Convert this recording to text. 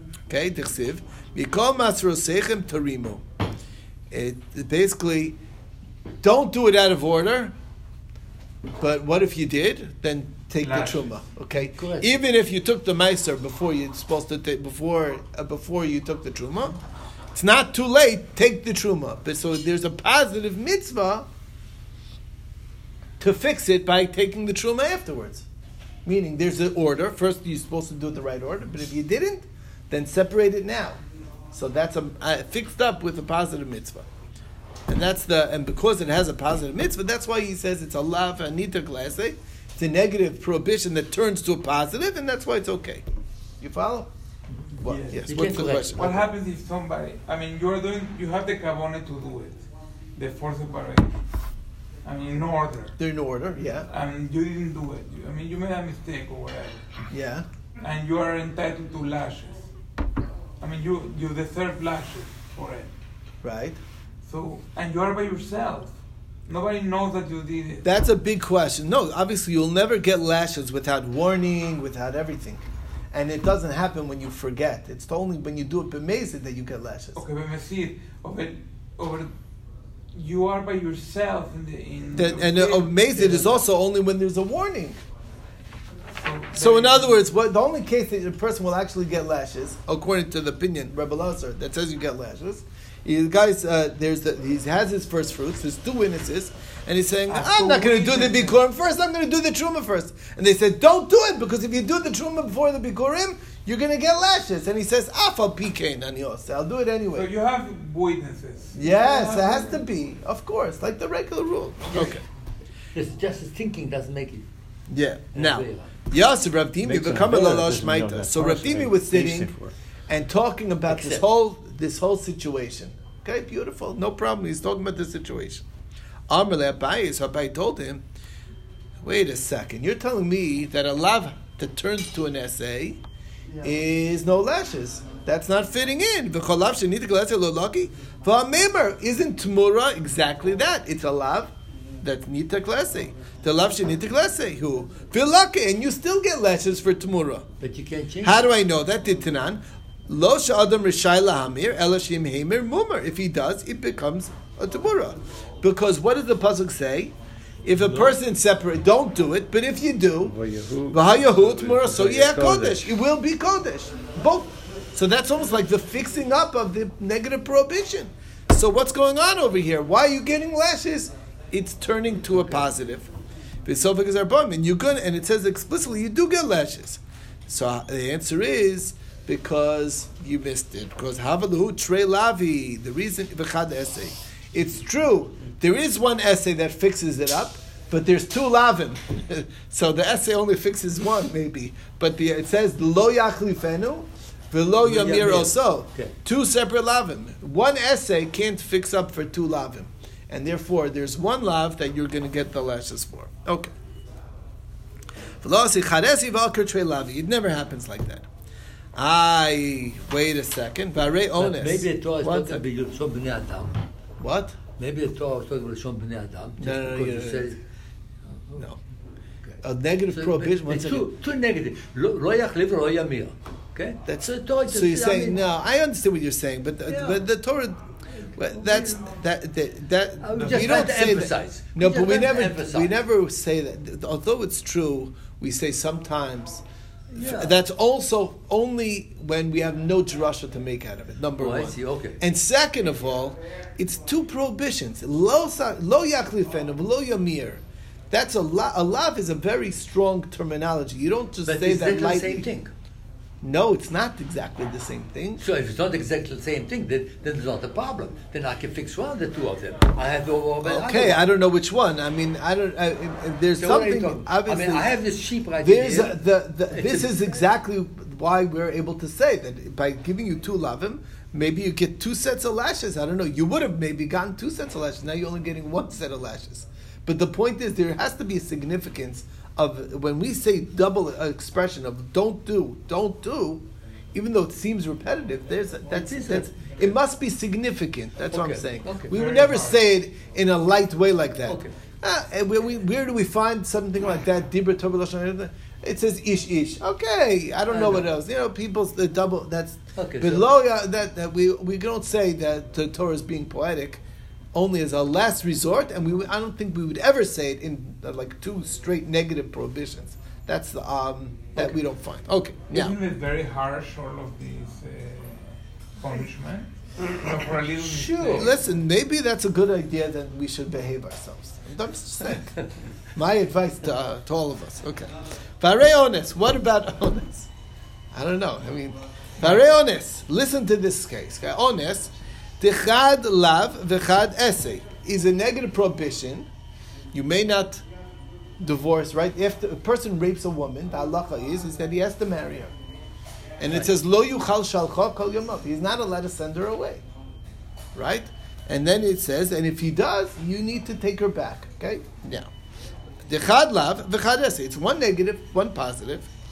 Okay, Dichsiv. Mikol Masrosechem Tarimu. It basically, don't do it out of order. But what if you did? Then take Lash. the truma. Okay, Correct. even if you took the meiser before you're supposed to take before uh, before you took the truma, it's not too late. Take the truma. But so there's a positive mitzvah to fix it by taking the truma afterwards. Meaning, there's an order. First, you're supposed to do it the right order. But if you didn't, then separate it now. So that's a, uh, fixed up with a positive mitzvah. And that's the and because it has a positive mitzvah, that's why he says it's a lav anita glase. It's a negative prohibition that turns to a positive, and that's why it's okay. You follow? What? Yes. Yes. What's the question? What happens if somebody, I mean, you're doing, you have the carbone to do it, the four separation. I mean, in order. They're in order. Yeah. And you didn't do it. I mean, you made a mistake or whatever. Yeah. And you are entitled to lashes. I mean, you, you deserve lashes for it. Right. So, and you are by yourself. Nobody knows that you did it. That's a big question. No, obviously you'll never get lashes without warning, without everything. And it doesn't happen when you forget. It's only when you do it bemazed that you get lashes. Okay, see, over, over, you are by yourself in the in. That, and uh, amazed is also only when there's a warning. So, So in other words, what the only case that a person will actually get lashes, according to the opinion Rebbe Lazar, that says you get lashes, is the guy's uh, there's the, he has his first fruits. There's two witnesses, and he's saying, Ah, "I'm not going to do the witnesses. bikurim first. I'm going to do the truma first. And they said, "Don't do it because if you do the truma before the bikurim, you're going to get lashes." And he says, "Afal pikein anios. I'll do it anyway." So you have witnesses. Yes, You it have has to be, of course, like the regular rule. Okay. It's just his thinking doesn't make it. Yeah. Now, Avera. Yasser Rav Dimi Makes an become a avera, lalosh maita. So Rav person Dimi was sitting and talking about this whole this whole situation. Okay, beautiful, no problem. He's talking about the situation. Amr Abai, so Abai told him, "Wait a second. You're telling me that a lav that turns to an essay is no lashes. That's not fitting in. V'cholav shenita glasa lo laki. V'amemer isn't tmura exactly that. It's a lav that's nita klase. The lav shenita klase. Who v'laki, and you still get lashes for tmura. But you can't change How do I know that? Did Tanan? Lo sha'adam rishai lahamir elashim hamir mumar. If he does, it becomes a tabura. Because what does the pasuk say? If a person separate, don't do it. But if you do, Vayahu- v'hayahu tomorrow, so yeah, Kodesh. It will be kodesh. Both. So that's almost like the fixing up of the negative prohibition. So what's going on over here? Why are you getting lashes? It's turning to a positive. V'sofik is our bum, and you and it says explicitly you do get lashes. So uh, the answer is because you missed it. Because havalu tre lavi. The reason essay. It's true. There is one essay that fixes it up, but there's two lavim. so the essay only fixes one, maybe. But the, it says lo yachlifenu. V'lo yamir also. Two separate lavim. One essay can't fix up for two lavim. And therefore, there's one lav that you're going to get the lashes for. Okay. Velocity charesi v'alker tre lavi. It never happens like that. I wait a second. Vare But ones. Maybe the Torah is One talking about Lashon Bnei Adam. What? Maybe the Torah is talking about Lashon Bnei Adam. No, no, no, because yeah, said No. Okay. A negative So, prohibition. It's too, too negative. Lo yachliv lo yamir. Okay? That's so, the Torah So you're just- I saying mean, no? I understand what you're saying, but the, Yeah. but the Torah. well, That's that that, that was we don't say emphasize. that. No, but we never we never say that. Although it's true, we say sometimes. Yeah. That's also only when we have no drasha to make out of it. Number Oh, I one. see, okay. And second of all, it's two prohibitions. Lo lo yachlifen lo yamir. That's a la- a lav is a very strong terminology. You don't just But say that exactly the lightly. same thing. No, it's not exactly the same thing. So if it's not exactly the same thing, then, then there's not a problem. Then I can fix one of the two of them. I have the Okay, I don't know which one. I mean, I don't. I, there's So what are you something. talking- I mean, I have this sheep right there's here. a, the, the, this a- is exactly why we're able to say that by giving you two lavim, maybe you get two sets of lashes. I don't know. You would have maybe gotten two sets of lashes. Now you're only getting one set of lashes. But the point is, there has to be a significance of when we say double expression of "don't do, don't do," even though it seems repetitive. There's a, that's that's it must be significant. That's what I'm saying. okay. We would never hard. say it in a light way like that. Okay. Ah, and where, we, where do we find something like that? Dibra Tov Lashon It says ish ish. Okay, I don't I know know. what else. You know, people's the double. That's Okay, below yeah, that. That we we don't say that the Torah is being poetic, only as a last resort, and we I don't think we would ever say it in uh, like two straight negative prohibitions. That's the um that we don't find. Okay, yeah. Isn't it very harsh, all of these uh, punishment? For a little Sure. mistake. Listen, maybe that's a good idea that we should behave ourselves. I'm just saying. My advice to, uh, to all of us. Okay. Vare ones. What about ones? I don't know. I mean, vare ones. Listen to this case. Okay? Ones. Tichad lav v'chad ese is a negative prohibition. You may not divorce, right? If the, a person rapes a woman, the halacha is, is that he has to marry her. And it says, Lo yuchal shalcha kol yamav. He's not allowed to send her away. Right? And then it says, and if he does, you need to take her back. Okay? Now. The chad lav, v'chad ese. It's one negative, one positive.